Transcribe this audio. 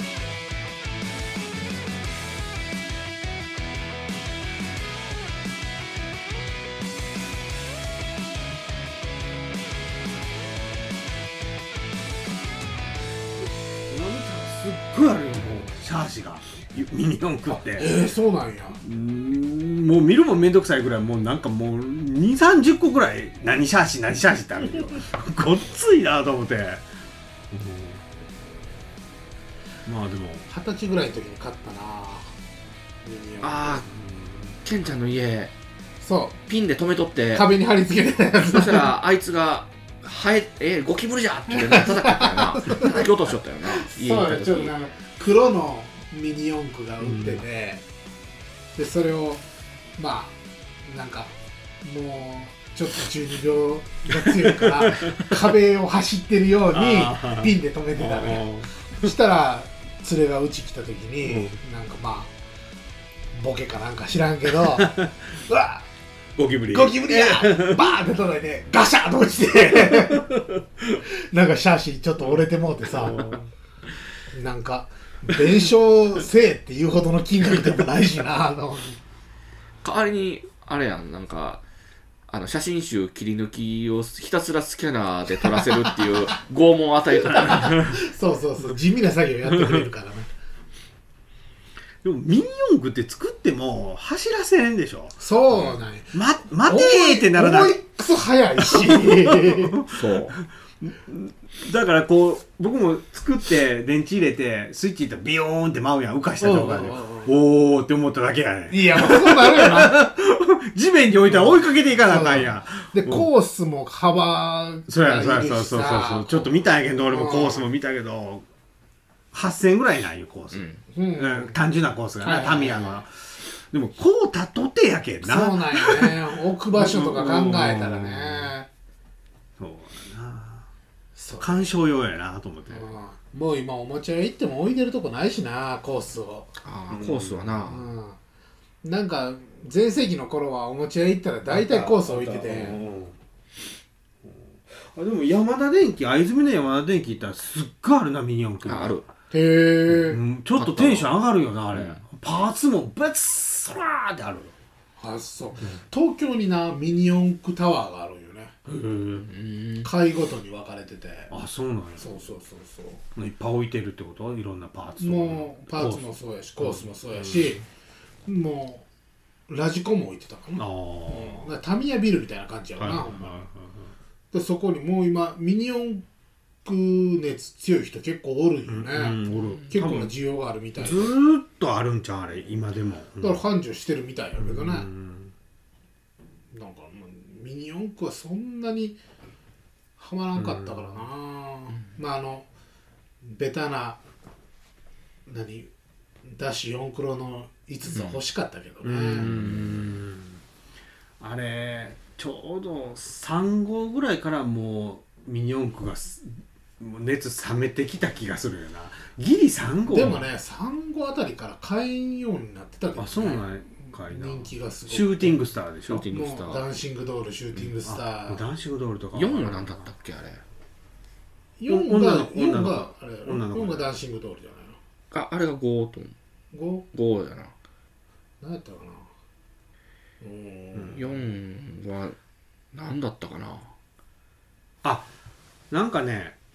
読みたらすっごいあるよもうシャーシがゆミニ四駆ってえー、そうなんやうーんもう見るもめんどくさいぐらいもうなんかもう2三3 0個ぐらい何シャーシ何シャーシってあるよ ごっついなと思って、うんまあでも二十歳ぐらいの時に買ったなミニ四駆あケンちゃんの家そピンで止めとってう壁に貼り付けてたやつそしたらあいつが「はいえーゴキブリじゃ!」って言って叩きよったよな叩き落としよったよな家に行そうっよたちょっ時となんか黒のミニ四駆が売ってて、でそれをまあなんかもうちょっと12秒が強いから壁を走ってるようにあーピンで止めてたねそしたら連れがうち来た時に、なんかまあボケかなんか知らんけどうわゴキブリゴキブリやバーンって叩いてガシャンと落 ちてなんかシャーシーちょっと折れてもうてさなんか弁償せえっていうほどの金額でもないしなあの代わりにあれやんなんかあの写真集切り抜きをひたすらスキャナーで撮らせるっていう拷問を与えてたなそうそうそう地味な作業やってくれるからねでもミニ四駆って作っても走らせへんでしょそうなんやま待てーってならな思いいくそ 早いしそうだからこう僕も作って電池入れてスイッチ入ったらビヨーンって舞うやん浮かした状態でおうおうおーって思っただけやねんいやもうそうなるよな地面に置いたら追いかけていかなあかんやんでうんコースも幅そうやそうがやいるしそうさやそうそうそうちょっと見たんやけど俺もコースも見たけど8000ぐらいなんよコース、んうん、うん単純なコースがな、はいタミヤのでもこうたとてやけんそなうなんよね置く場所とか考えたらうんねそうやなそう鑑賞用やなと思って、うんもう今おもちゃ屋行っても置いてるとこないしなコースを、あーコースはな、うん、なんか全盛期の頃はおもちゃ屋行ったら大体コース置いててうんあでも山田電機藍住の山田電機行ったらすっごいあるなミニ四駆ああるへえ、うんちょっとテンション上がるよなあれ、うんパーツもブッサーってあるあそう東京になミニ四駆タワーがあるんよねうーん階ごとに分かれててあそうなんやそうそうそうそういっぱい置いてるってこといろんなパーツとかもうパーツもそうやしコースもそうやし、もうラジコンも置いてたかあな、うあん、だからタミヤビルみたいな感じやろな、はいはいほんまはいはいでそこにもう今ミニ四駆熱強い人結構おるんよね、うんおる結構多な分需要があるみたいずだーっとあるんちゃうあれ今でもうんから繁盛してるみたいやけどね、うんなんかもうミニ四駆はそんなにはまらんかったからな、まああのベタな何ダッシュ4クロの5つは欲しかったけどね、あれちょうど3号ぐらいからもうミニ四駆がすもう熱冷めてきた気がするよなギリ3号でもね3号あたりから買えんようになってたけど、ね、あそうなんかいな人気がすごいシューティングスターでしょシューティングスターもうダンシングドールシューティングスタあー、もう男子ドールとか4は何だったっけあれ4女がの子4女の子があれ女の子4がダンシングドールじゃないああれが5との5やな5何やったかなうーん4は何だったかなあなんかね、